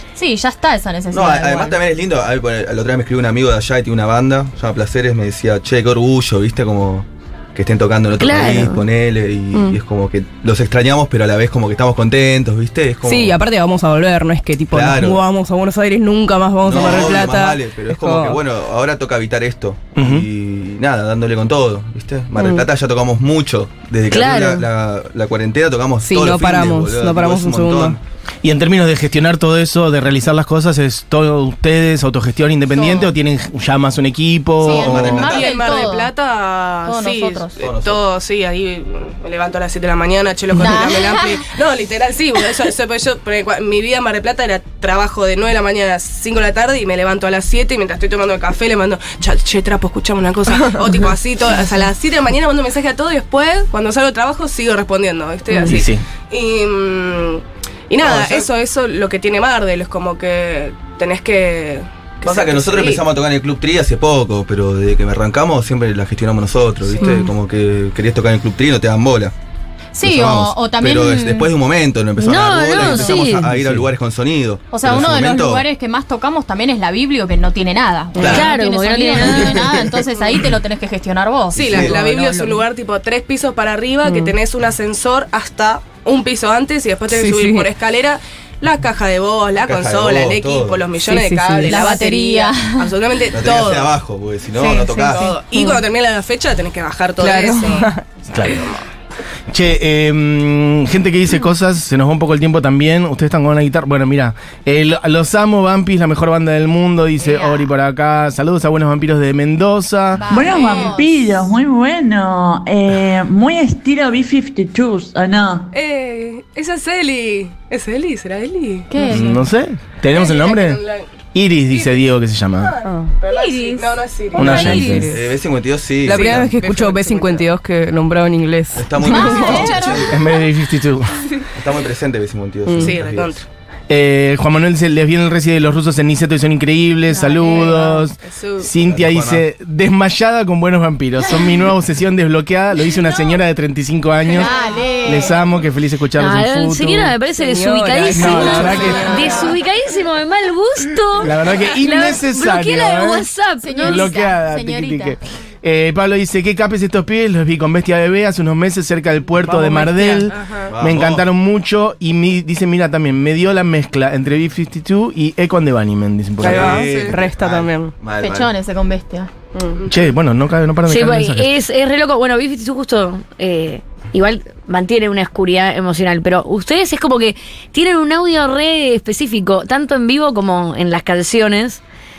Sí, ya está esa necesidad. No, a- además igual. también es lindo. A ver, por- la otra vez me escribió un amigo de allá y tiene una banda, se llama Placeres, me decía, che, qué orgullo, viste, como que estén tocando en otro Claro. país, ponele, y, Mm. y es como que los extrañamos, pero a la vez como que estamos contentos, ¿viste? Es como, Sí, y aparte vamos a volver, no es que tipo Claro. nos vamos a Buenos Aires, nunca más vamos a No, Mar del obvio, Plata. más vale, pero es, como, que bueno, ahora toca evitar esto. Y nada, dándole con todo, ¿viste? Mar Mm. del Plata ya tocamos mucho. Desde que Claro. abrió la, la- la cuarentena tocamos Sí, todos no los fines, paramos, boludo, no paramos es un segundo. montón. Y en términos de gestionar todo eso, de realizar las cosas, ¿es todo ustedes, autogestión independiente, Todo. o tienen ya más un equipo? Sí, o- Mar del Plata. Y en Ah, Mar del Todo. Plata, Todos sí, nosotros. eh, Todos nosotros. todo, sí, ahí me levanto a las 7 de la mañana, chelo con Nah. el Melampi. No, literal, sí, boludo, yo, yo- yo- porque cua- mi vida en Mar del Plata era trabajo de 9 de la mañana a 5 de la tarde y me levanto a las 7 y mientras estoy tomando el café le mando, "Cha- che, trapo, escuchame una cosa, o tipo así, todo, o sea, a las 7 de la mañana mando mensaje a todo y después, cuando salgo de trabajo, sigo respondiendo, ¿viste? Así. Y Mm, sí. Y, mm, y nada, No, yo- eso, eso lo que tiene Mardel, es como que tenés que... Pasa que nosotros empezamos empezamos a tocar en el Club Tri hace poco, pero desde que arrancamos siempre la gestionamos nosotros, ¿viste? Como que querías tocar en el Club Tri y no te dan bola. Mm. Sí, Nos o, amamos. o también. Pero es- después de un momento nos empezaron a No, dar bola no, y empezamos sí. a, a ir a Sí. lugares con sonido. O sea, Pero en uno su de momento- los lugares que más tocamos también es la Biblio, que no tiene nada. Claro. Claro, no como que tiene no tiene sonido, no nada. tiene nada. Entonces ahí te lo tenés que gestionar vos. Sí, la, Sí. la No, Biblia no, es no. un lugar tipo tres pisos para arriba que tenés un ascensor hasta un piso antes y después tenés que Sí, subir sí. por escalera. La caja de voz, la, caja de consola, voz, el equipo, todo. los millones Sí, sí, de sí. cables, La la batería, batería. absolutamente La tenías todo. hacia abajo, porque si no, Sí, no sí, tocás. Eh, sí. Todo. Y cuando termina la fecha tenés que bajar todo Claro. eso. Claro. Che, eh, gente que dice cosas, se nos va un poco el tiempo también. Ustedes están con una guitarra. Bueno, mira, el- los amo, Vampis, la mejor banda del mundo, dice Ea. Ori por acá. Saludos a buenos vampiros de Mendoza. Vamos. Buenos vampiros, muy bueno. Eh, muy estilo B-52s, ¿o no? Eh, esa es Eli. ¿Es Eli? ¿Será Eli? ¿Qué? Mm, No sé, ¿tenemos el nombre? Iris, dice Diego, que se llama. Iris. No, no es Iris. Una Hola, oyente. Iris. Eh, B52 sí. La sí, primera vez que B escucho B52 que nombrado en inglés. Está muy Ah, presente. claro. Es Mary 52. Está muy presente B52. Mm. Sí, Así es. recontra. Eh, Juan Manuel se les viene el recibe de los rusos en Niceto y son increíbles. Saludos. Jesús. Cintia Hola, dice, desmayada con buenos vampiros. Son mi nueva obsesión desbloqueada. Lo dice una señora de 35 años. Dale. Les amo, qué feliz escucharlos Ah, en la futuro. señora me parece Señora, desubicadísima. no, la verdad que- Desubicadísimo, de mal gusto. La verdad que innecesario, Bloqueé la de ¿eh? WhatsApp. Señorita. ¿no? Bloqueada, señorita. tiqui, tiqui. Eh, Pablo dice, qué capes estos pies, los vi con Bestia Bebé hace unos meses cerca del puerto Vamos, de Mardel. Bestia. Ajá. Me encantaron mucho y mi- dice, mira también, me dio la mezcla entre B52 y Echo and the Bunnymen, dicen por Ahí acá. va. Sí. Resta eh, Mal, también. mal, mal. Pechones se con bestia. Che, bueno, no, cabe- no paran de Sí, caer pues, mensajes. es, es re loco. Bueno, Biffy tú justo eh, igual mantiene una oscuridad emocional, pero ustedes es como que tienen un audio re específico, tanto en vivo como en las canciones.